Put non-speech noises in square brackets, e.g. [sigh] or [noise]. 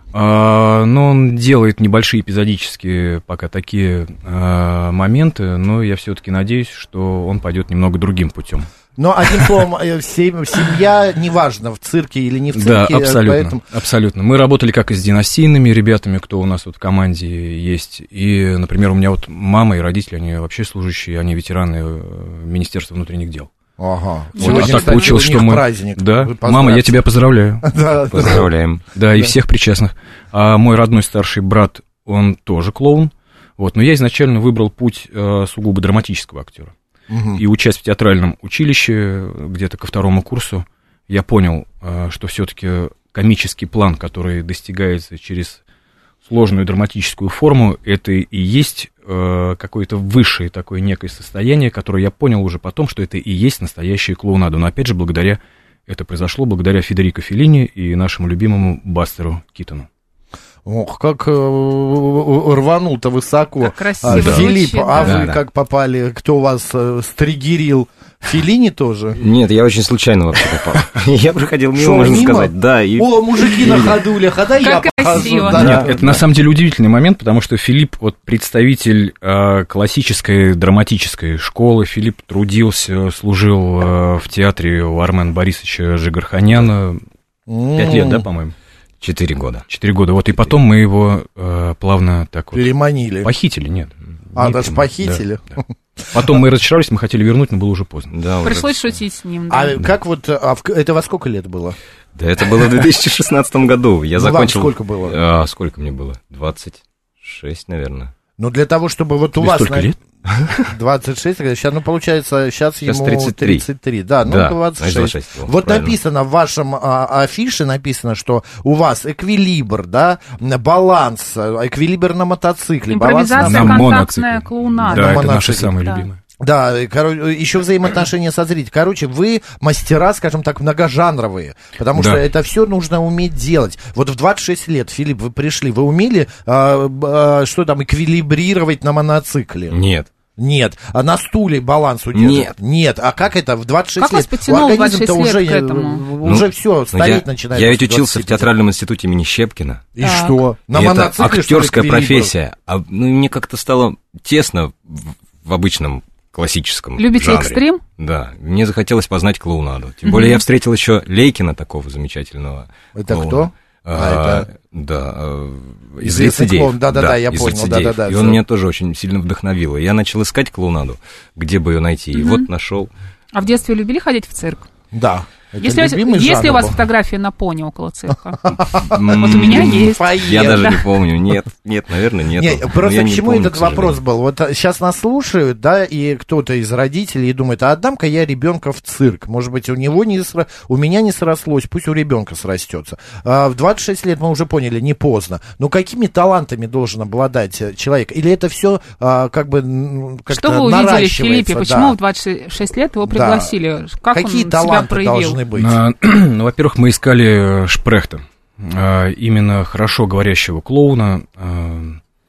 А, Но он делает небольшие эпизодические пока такие а, моменты, но я все-таки надеюсь, что он пойдет немного другим путем. Но одним словом, э, сем- семья, неважно, в цирке или не в цирке, Да, э, абсолютно, поэтому абсолютно. Мы работали как и с династийными ребятами, кто у нас вот в команде есть. И, например, у меня вот мама и родители, они вообще служащие, они ветераны э, Министерства внутренних дел. Ага. Вот, а так кстати, получилось, у что них мы- праздник. Да, Вы мама, я тебя поздравляю. Да, да. Поздравляем. Да, и Да. всех причастных. А мой родной старший брат, он тоже клоун. Вот, но я изначально выбрал путь э, сугубо драматического актера. Мгм. [laughs] И учась в театральном училище, э, где-то ко второму курсу, я понял, э, что все-таки комический план, который достигается через сложную драматическую форму, это и есть э, какое-то высшее такое некое состояние, которое я понял уже потом, что это и есть настоящая клоунада. Но опять же, благодаря это произошло благодаря Федерико Феллини и нашему любимому Бастеру Китону. Ох, как э, рванул-то высоко. Как красиво А, звучит, Филипп, а да. вы Да, как попали? Кто вас э, стригерил? Филини тоже? Нет, я очень случайно вообще попал. [laughs] Я проходил Шел мимо, можно мимо? сказать. Да, и... О, мужики на ходулях, а дай я Как покажу. красиво. Да, Нет, да, это да. на самом деле удивительный момент, потому что Филипп вот представитель э, классической драматической школы. Филипп трудился, служил э, в театре у Армен Борисовича Жигарханяна. Пять лет, да, М, по-моему? Четыре года. Четыре года. Вот и потом мы его э, плавно так вот Переманили. похитили, нет? А, Не даже помню. похитили? Да, да. Потом мы разочаровались, мы хотели вернуть, но было уже поздно. Да, уже Пришлось всё. шутить с ним, да. А как вот, а в- это во сколько лет было? Да, это было в 2016 году. Я Ну, вам закончил... сколько было? А, сколько мне было? 26, наверное. Ну, для того, чтобы вот у Тебе вас... столько на- [laughs] лет? 26, сейчас, ну, получается, сейчас, Сейчас ему 33. 33. Да, ну, Да, 26. значит, 26, вот, Вот правильно. написано в вашем а, афише, написано, что у вас эквилибр, да, баланс, э, эквилибр на мотоцикле, баланс на Импровизация, На контактная моноцикле. клоунада. Да, На это наши моноцикле, самые да. любимые. Да, и, короче, еще взаимоотношения со зрителем. Короче, вы мастера, скажем так, многожанровые, потому Да. что это все нужно уметь делать. Вот в 26 лет, Филипп, вы пришли, вы умели, а, б- а, что там, эквилибрировать на моноцикле? Нет. Нет. А на стуле баланс удерживать? Нет. Нет. А как это в 26 Как лет? вас подтянуло У организма-то 26 лет уже, к этому? уже Ну, все, Ну, стареть я, начинает. я с ведь учился в 25. театральном институте имени Щепкина. И Так. что? На И это моноцикле, что ли, актерская эквилибр? профессия. А, ну, и мне как-то стало тесно в, в обычном классическом Любите жанре. экстрим? Да, мне захотелось познать клоунаду. Тем Мгм. более я встретил еще Лейкина такого замечательного. Это клоуна. кто? А, А, это- Да, э, из Известный лицедеев. клоун, да-да-да, я из понял, лицедеев. да-да-да, И всё. он меня тоже очень сильно вдохновил. И я начал искать клоунаду, где бы ее найти. И Мгм. вот [laughs] нашел. А в детстве любили ходить в цирк? Да. Это Если, любимый если жанр у вас был. фотография на пони около цирка? Вот у меня есть. Я даже не помню. Нет, нет, наверное, нет. Не, просто к чему этот вопрос был? Вот сейчас нас слушают, да, и кто-то из родителей думает, а отдам-ка я ребенка в цирк. Может быть, у него не сра- у меня не срослось, пусть у ребенка срастется. А, в 26 лет мы уже поняли, не поздно. Но какими талантами должен обладать э, человек? Или это все как бы м, как-то Что вы увидели в наращивается, Филиппе? да? Почему в 26 лет его Да. пригласили? Как Какие он себя таланты проявил? должны быть? А, [clears throat] ну, во-первых, мы искали э, Шпрехта, а, именно хорошо говорящего клоуна, а,